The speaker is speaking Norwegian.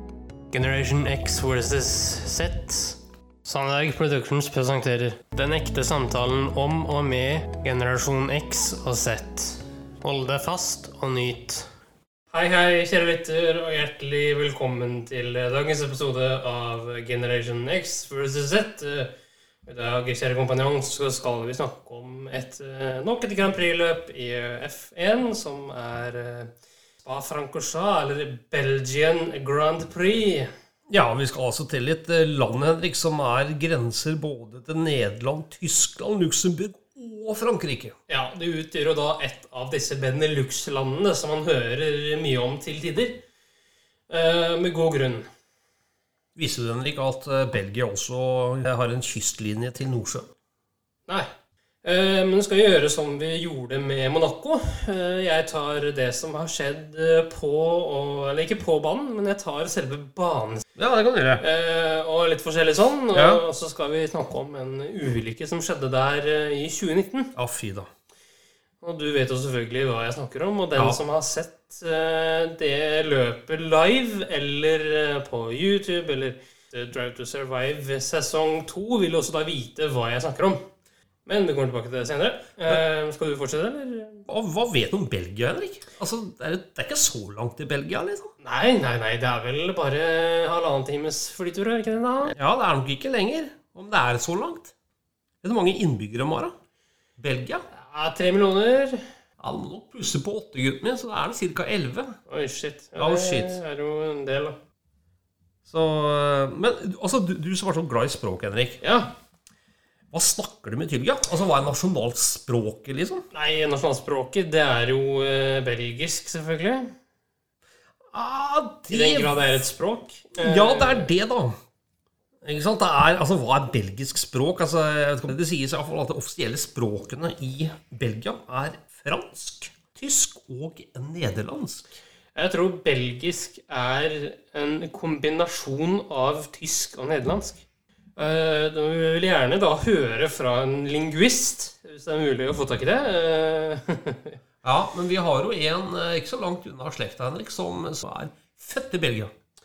Generation X versus Z. Sandberg Productions presenterer Den ekte samtalen om og med generasjon X og Z. Hold deg fast og nyt. Hei, hei, kjære lytter, og hjertelig velkommen til eh, dagens episode av Generation X versus Z. Eh, I dag, kjære kompanjong, så skal vi snakke om et, eh, nok et Grand Prix-løp i eh, F1, som er eh, Spa-Francorchamps, eller Belgian Grand Prix. Ja, vi skal altså til et eh, land, Henrik, som er grenser både til Nederland, Tyskland, Luxembourg og Frankrike. Ja, Det utgjør jo da et av disse Benelux-landene som man hører mye om til tider. Eh, Med god grunn. Visste du, Henrik, at eh, Belgia også eh, har en kystlinje til Nordsjøen? Nei. Eh, Men skal vi gjøre som vi gjorde med Monaco. Eh, Jeg tar det som har skjedd eh, på og, Eller ikke på banen, men jeg tar selve banen. Ja, det kan du gjøre. Eh, Og litt forskjellig sånn. Og Ja. og så skal vi snakke om en ulykke som skjedde der eh, i 2019. Ja, fy da. Og du vet jo selvfølgelig hva jeg snakker om. Og den Ja. som har sett eh, det løpet live, eller eh, på YouTube, eller The Drive to Survive sesong to, vil også da vite hva jeg snakker om. Men vi kommer tilbake til det senere. Eh, skal du fortsette, eller? Hva, hva vet du om Belgia, Henrik? Altså, det er, det er ikke så langt til Belgia, liksom. Nei, nei, nei. Det er vel bare halvannen times flytur, er det ikke det? da? Ja, det er nok ikke lenger, om det er så langt. Vet du hvor mange innbyggere Mara? Belgia? Ja, tre millioner. Ja, du må nok plusse på åtte, gutten min, så da er det ca. elleve. Oi, shit. Oh, Det shit. er jo en del, da. Så, eh, men altså, du, du som var så glad i språk, Henrik. Ja. Hva snakker du med Tyrkia? Altså, hva er nasjonalt språket, liksom? Nei, nasjonalspråket, det er jo eh, belgisk, selvfølgelig. Ah, I den grad det er et språk. Eh, Ja, det er det, da. Ikke sant? Det er, altså, hva er belgisk språk? Altså, jeg vet ikke om det sies i hvert fall at det offisielle språkene i Belgia er fransk, tysk og nederlandsk. Jeg tror belgisk er en kombinasjon av tysk og nederlandsk. Eh, Da vil vi vel gjerne da høre fra en lingvist, hvis det er mulig å få tak i det. Eh, Ja, men vi har jo en eh, ikke så langt unna slekta, Henrik, som, som er født i Belgia.